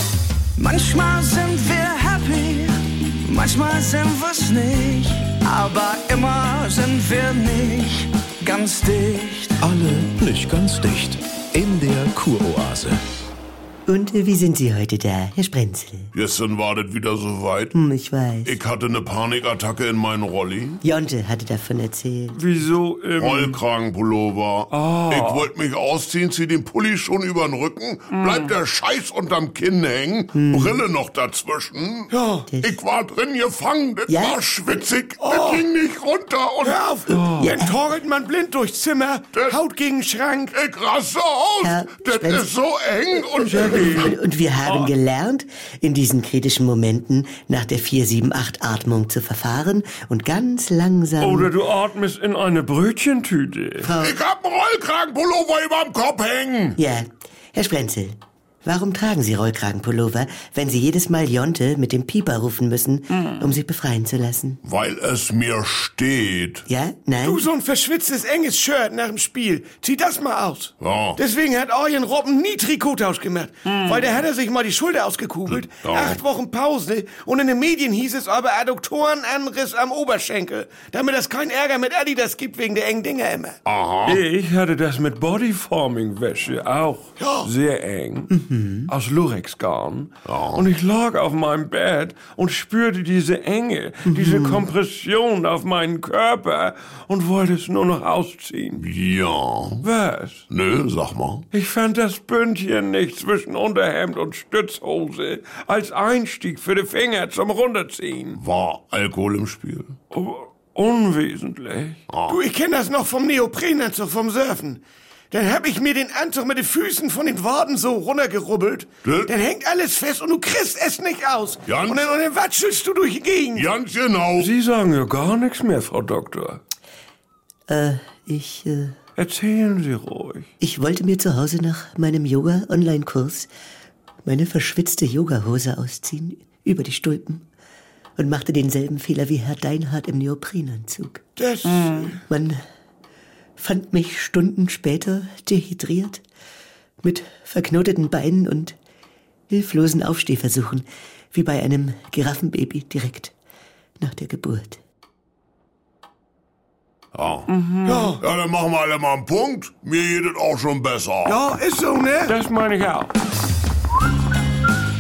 Manchmal sind wir happy, manchmal sind wir's nicht, aber immer sind wir nicht ganz dicht. Alle nicht ganz dicht. In der Kuroase. Und äh, wie sind Sie heute da, Herr Sprenzel? Gestern war das wieder soweit. Hm, ich weiß. Ich hatte eine Panikattacke in meinen Rolli. Jonte hatte davon erzählt. Wieso? Ähm, Rollkragenpullover. Ah. Ich wollte mich ausziehen, zieh den Pulli schon über den Rücken, Mm. bleibt der Scheiß unterm Kinn hängen, Brille noch dazwischen. Ja. Oh. Ich war drin gefangen, das Ja? war schwitzig, das ging nicht runter und Hör auf! Dann torkelt man blind durchs Zimmer, Das- haut gegen den Schrank. ich raste aus. Ja, das Spenz- ist so eng und Und, und wir Ah. haben gelernt, in diesen kritischen Momenten nach der 478-Atmung zu verfahren und ganz langsam... Oder du atmest in eine Brötchentüte. ich hab einen Rollkragenpullover überm Kopf hängen. Ja, Herr Sprenzel, warum tragen Sie Rollkragenpullover, wenn Sie jedes Mal Jonte mit dem Pieper rufen müssen, Hm. um sich befreien zu lassen? Weil es mir steht. Ja? Nein? Du, so ein verschwitztes, enges Shirt nach dem Spiel. Zieh das mal aus. Ja. Hm. Deswegen hat Arjen Robben nie Trikottausch gemacht. Weil da hat er sich mal die Schulter ausgekugelt. Ja. Acht Wochen Pause. Und in den Medien hieß es aber Adduktorenanriss am Oberschenkel. Damit es keinen Ärger mit Adidas gibt wegen der engen Dinger immer. Ah. Ich hatte das mit Bodyforming-Wäsche auch sehr eng aus Lurex-Garn. Und ich lag auf meinem Bett und spürte diese Enge, diese Kompression auf meinen Körper und wollte es nur noch ausziehen. Ja. Was? Nö, sag mal. Ich fand das Bündchen nicht zwischen Unterhemd und Stützhose als Einstieg für die Finger zum Runterziehen. War Alkohol im Spiel? Oh, Unwesentlich. Du, ich kenne das noch vom Neoprenanzug, vom Surfen. Dann hab ich mir den Anzug mit den Füßen von den Waden so runtergerubbelt. Hä? Dann hängt alles fest und du kriegst es nicht aus. Jans? Und dann, und dann watschelst du durch die Gegend. Ganz genau. Sie sagen ja gar nichts mehr, Frau Doktor. Ich, äh, Erzählen Sie ruhig. ich wollte mir zu Hause nach meinem Yoga-Online-Kurs meine verschwitzte Yogahose ausziehen über die Stulpen und machte denselben Fehler wie Herr Deinhardt im Neoprenanzug. Das, Hm. Man fand mich Stunden später dehydriert, mit verknoteten Beinen und hilflosen Aufstehversuchen, wie bei einem Giraffenbaby direkt nach der Geburt. Ja. ja. Ja, dann machen wir alle mal einen Punkt. Mir geht es auch schon besser. ja, ist so, ne? Das meine ich auch.